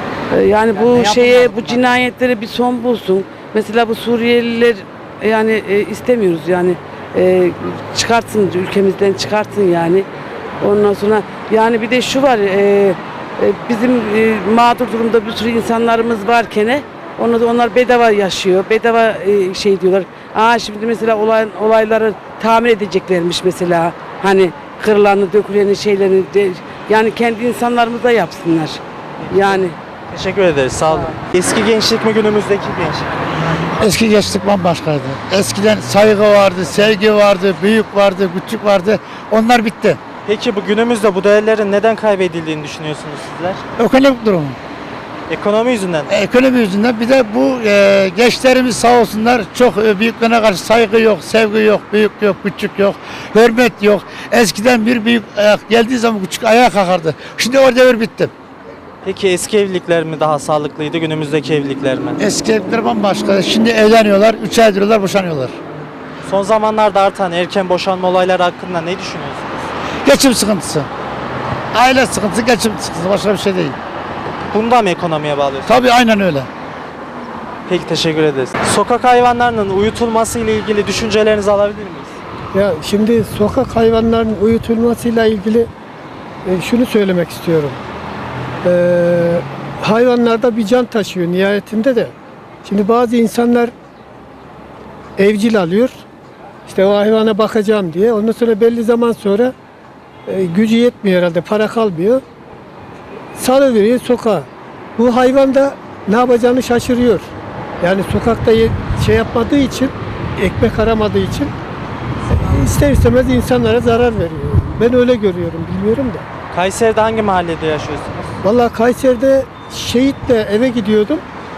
E, Yani ne bu yapmalı şeye, bu bunlar? cinayetlere bir son bulsun. Mesela bu Suriyeliler e, yani e, istemiyoruz yani e, çıkartsın ülkemizden çıkartsın yani. Ondan sonra yani bir de şu var e, e, bizim e, mağdur durumda bir sürü insanlarımız varken onlar, onlar bedava yaşıyor. Bedava e, şey diyorlar. Aa şimdi mesela olay, olayları tamir edeceklermiş mesela. Hani kırılanı, döküleni şeylerini de, yani kendi insanlarımız da yapsınlar. Yani Teşekkür ederiz. Sağ olun. Eski gençlik mi günümüzdeki gençlik? mi? Eski gençlik bambaşkaydı. Eskiden saygı vardı, sevgi vardı, büyük vardı, küçük vardı. Onlar bitti. Peki bu günümüzde bu değerlerin neden kaybedildiğini düşünüyorsunuz sizler? Ekonomik durum. Ekonomi yüzünden. Ekonomi yüzünden bir de bu e, gençlerimiz sağ olsunlar çok e, büyüklerine karşı saygı yok, sevgi yok, büyük yok, küçük yok, hürmet yok. Eskiden bir büyük ayak geldiği zaman küçük ayağa kalkardı. Şimdi o devir bitti. Peki eski evlilikler mi daha sağlıklıydı günümüzdeki evlilikler mi? Eski evliler bambaşka. Şimdi evleniyorlar, üç ay duruyorlar, boşanıyorlar. Son zamanlarda artan erken boşanma olayları hakkında ne düşünüyorsunuz? Geçim sıkıntısı. Aile sıkıntısı, geçim sıkıntısı. Başka bir şey değil. Bunu da mı ekonomiye bağlıyorsunuz? Tabii aynen öyle. Peki teşekkür ederiz. Sokak hayvanlarının uyutulması ile ilgili düşüncelerinizi alabilir miyiz? Ya şimdi sokak hayvanlarının uyutulmasıyla ilgili e, şunu söylemek istiyorum. Ee, hayvanlar da bir can taşıyor nihayetinde de. Şimdi bazı insanlar evcil alıyor. İşte o hayvana bakacağım diye. Ondan sonra belli zaman sonra e, gücü yetmiyor herhalde, para kalmıyor. Salıveriyor sokağa. Bu hayvan da ne yapacağını şaşırıyor. Yani sokakta şey yapmadığı için, ekmek aramadığı için ister istemez insanlara zarar veriyor. Ben öyle görüyorum, bilmiyorum da. Kayseri'de hangi mahallede yaşıyorsunuz? Vallahi Kayseri'de şehitle eve gidiyordum.